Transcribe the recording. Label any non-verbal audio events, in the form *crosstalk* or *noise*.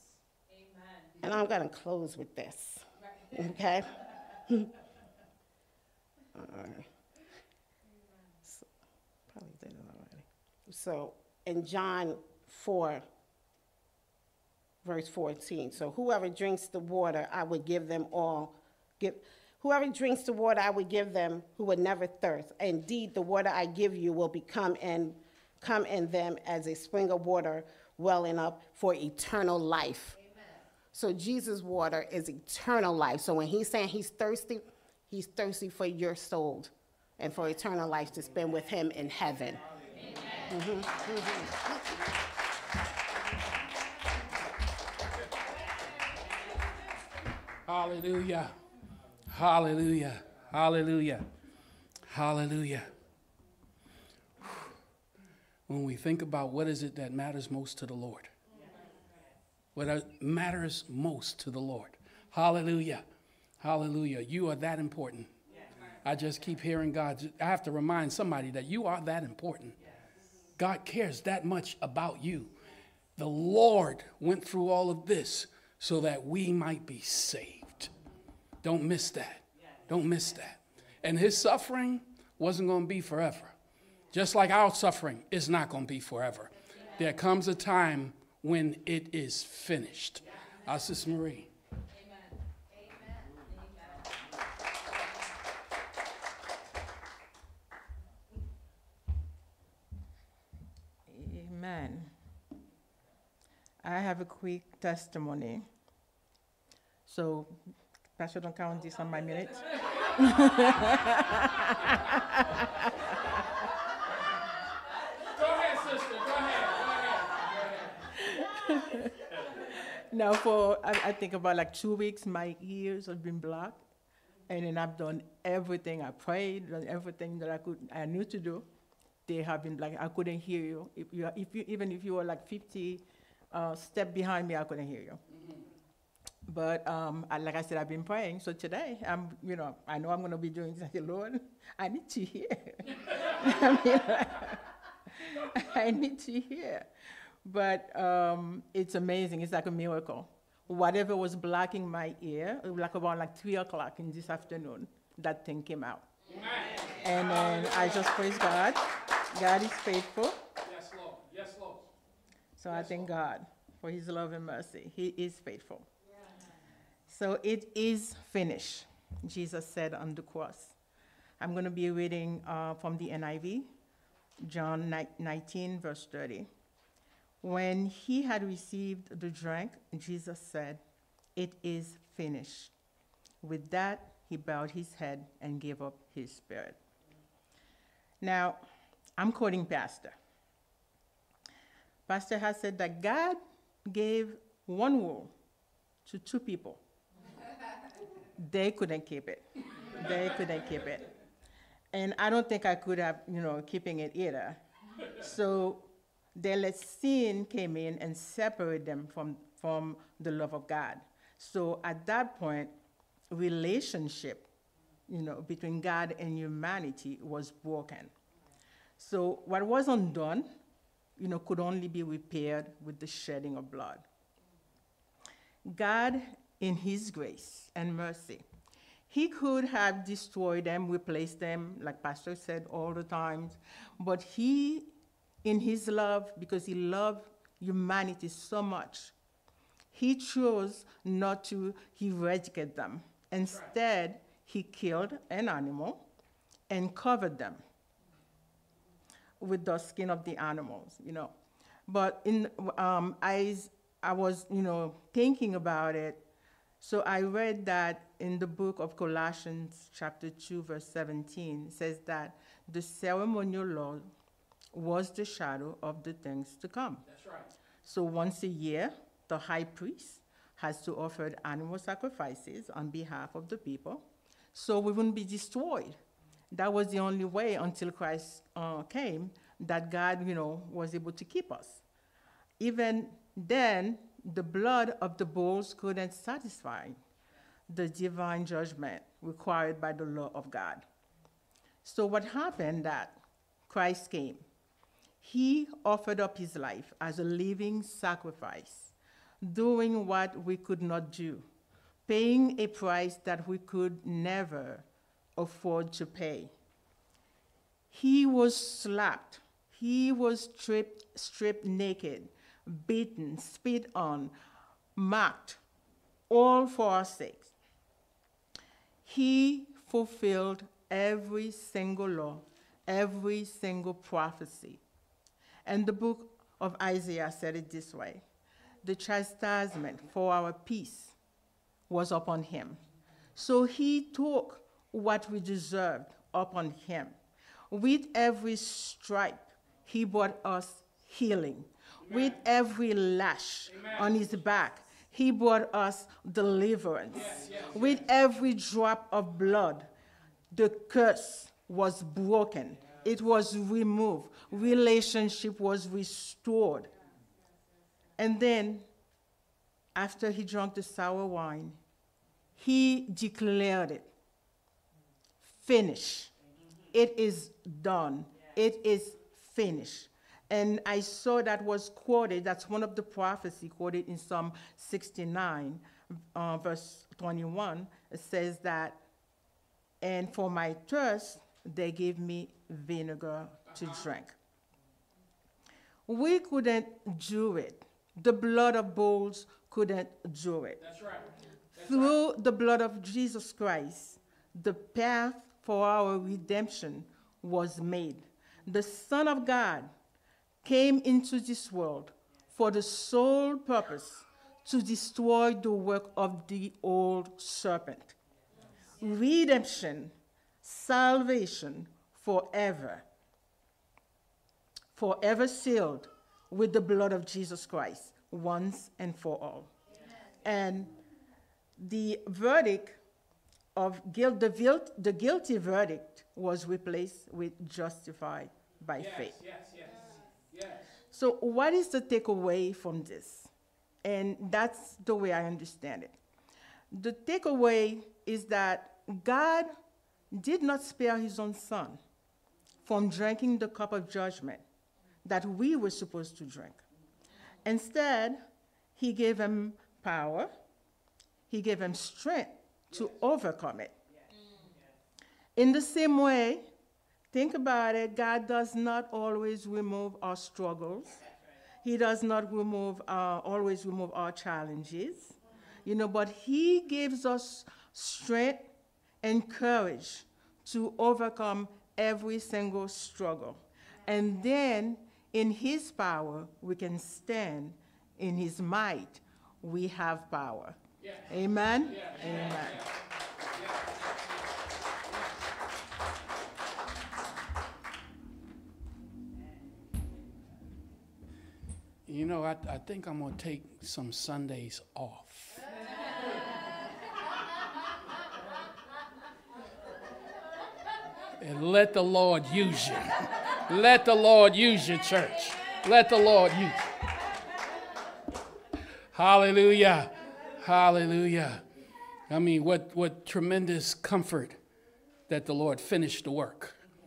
And I'm going to close with this. Okay? All right. *laughs* So, probably did it already. So in John 4, verse 14. So whoever drinks the water, I would give them all. Give, whoever drinks the water, I would give them who would never thirst. Indeed, the water I give you will become and come in them as a spring of water welling up for eternal life. So Jesus' water is eternal life. So when he's saying he's thirsty, he's thirsty for your soul and for eternal life to spend with him in heaven. Mm-hmm. Mm-hmm. Hallelujah. Hallelujah. Hallelujah. Hallelujah. When we think about what is it that matters most to the Lord, what matters most to the Lord. Hallelujah. Hallelujah. You are that important. I just keep hearing God. I have to remind somebody that you are that important. God cares that much about you. The Lord went through all of this so that we might be saved. Don't miss that. Don't miss that. And his suffering wasn't going to be forever. Just like our suffering is not going to be forever. There comes a time when it is finished. Our Sister Marie. Amen. Amen. I have a quick testimony. So, Pastor, don't count this on my minutes. *laughs* now, for I, I, think about like two weeks, my ears have been blocked, and then I've done everything. I prayed, done everything that I could, I knew to do. They have been like I couldn't hear you. If you, if you even if you were like 50 uh, steps behind me, I couldn't hear you. But um, I, like I said, I've been praying. So today, I'm, you know, I know I'm going to be doing. Say, Lord, I need to hear. *laughs* I, mean, *laughs* I need to hear. But um, it's amazing. It's like a miracle. Whatever was blocking my ear, like around like three o'clock in this afternoon, that thing came out. Amen. And then I just praise God. God is faithful. Yes, Lord. Yes, Lord. So yes, I thank Lord. God for his love and mercy. He is faithful. So it is finished, Jesus said on the cross. I'm going to be reading uh, from the NIV, John 19, verse 30. When he had received the drink, Jesus said, It is finished. With that, he bowed his head and gave up his spirit. Now, I'm quoting Pastor. Pastor has said that God gave one rule to two people. They couldn't keep it. They couldn't keep it. And I don't think I could have, you know, keeping it either. So let sin came in and separated them from, from the love of God. So at that point, relationship, you know, between God and humanity was broken. So what was undone, you know, could only be repaired with the shedding of blood. God, in his grace and mercy, he could have destroyed them, replaced them, like Pastor said all the times, but he in his love, because he loved humanity so much, he chose not to he eradicate them. Instead, he killed an animal and covered them with the skin of the animals, you know. But in, um, I, I was, you know, thinking about it, So I read that in the book of Colossians, chapter 2, verse 17, says that the ceremonial law was the shadow of the things to come. That's right. So once a year, the high priest has to offer animal sacrifices on behalf of the people so we wouldn't be destroyed. That was the only way until Christ uh, came that God, you know, was able to keep us. Even then, the blood of the bulls couldn't satisfy the divine judgment required by the law of God. So what happened that Christ came, he offered up his life as a living sacrifice, doing what we could not do, paying a price that we could never afford to pay. He was slapped, he was stripped, stripped naked, beaten, spit on, mocked, all for our sakes. He fulfilled every single law, every single prophecy. And the book of Isaiah said it this way The chastisement for our peace was upon him. So he took what we deserved upon him. With every stripe, he brought us healing. With every lash on his back, he brought us deliverance. With every drop of blood, the curse was broken. It was removed. Relationship was restored. And then, after he drank the sour wine, he declared it finished. It is done. It is finished. And I saw that was quoted, that's one of the prophecy quoted in Psalm 69, uh, verse 21. It says that, and for my thirst, they gave me vinegar to drink. We couldn't do it. The blood of bulls couldn't do it. That's right. That's Through right. the blood of Jesus Christ, the path for our redemption was made. The Son of God came into this world for the sole purpose to destroy the work of the old serpent. Redemption, salvation forever, forever sealed with the blood of Jesus Christ, once and for all. And the verdict of guilt, the, guilt, the guilty verdict was replaced with justified by yes, faith. Yes. So, what is the takeaway from this? And that's the way I understand it. The takeaway is that God did not spare his own son from drinking the cup of judgment that we were supposed to drink. Instead, he gave him power, he gave him strength to overcome it. In the same way, think about it, God does not always remove our struggles. He does not remove uh, always remove our challenges, you know, but He gives us strength and courage to overcome every single struggle. And then, in His power, we can stand. In His might, we have power. Yes. Amen? Yes. Amen. You know, I, I think I'm going to take some Sundays off. and let the Lord use you. Let the Lord use you, church. Let the Lord use you. Hallelujah. Hallelujah. I mean, what, what tremendous comfort that the Lord finished the work.